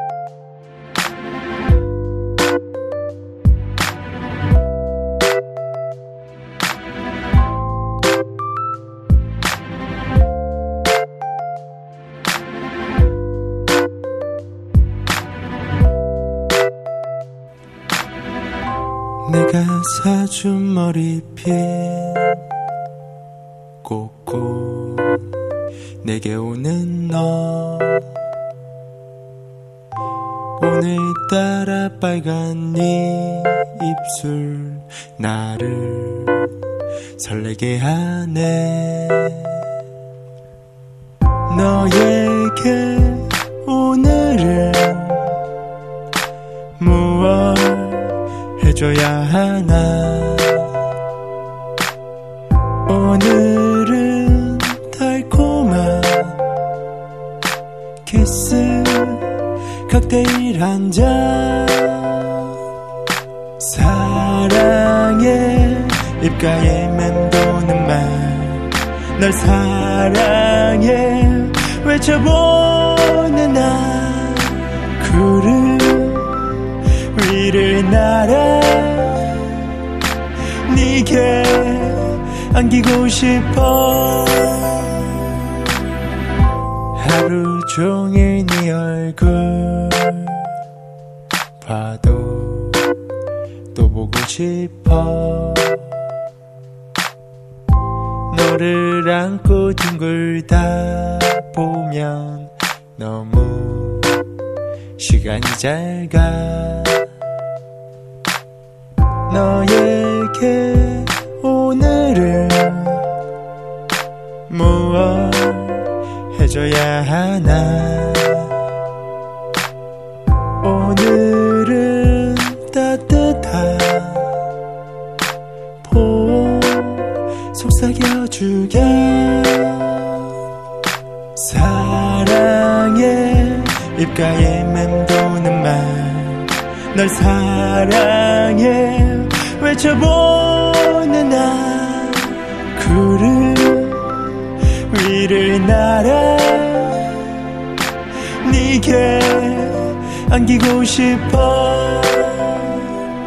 내가 사준 머리핀 꼭꼭 내게 오는 너 오늘따라 빨간 네 입술 나를 설레게 하네 너에게 오늘은 무엇 해줘야 하나 오늘은 달콤한 키스 칵테일 한 잔 사랑해 입가에 맴도는 말널 사랑해 외쳐보는 나 그를 위를 날아 네게 안기고 싶어 하루 종일 네 얼굴 봐도 또 보고 싶어 너를 안고 둥글다 보면 너무 시간이 잘가 너에게 오늘은 무엇 해줘야 하나 오늘은 따뜻한 보호 속삭여주게 사랑해 입가에 맴도는 말널 사랑해 외쳐보는 나 구름 위를 날아 네게 안기고 싶어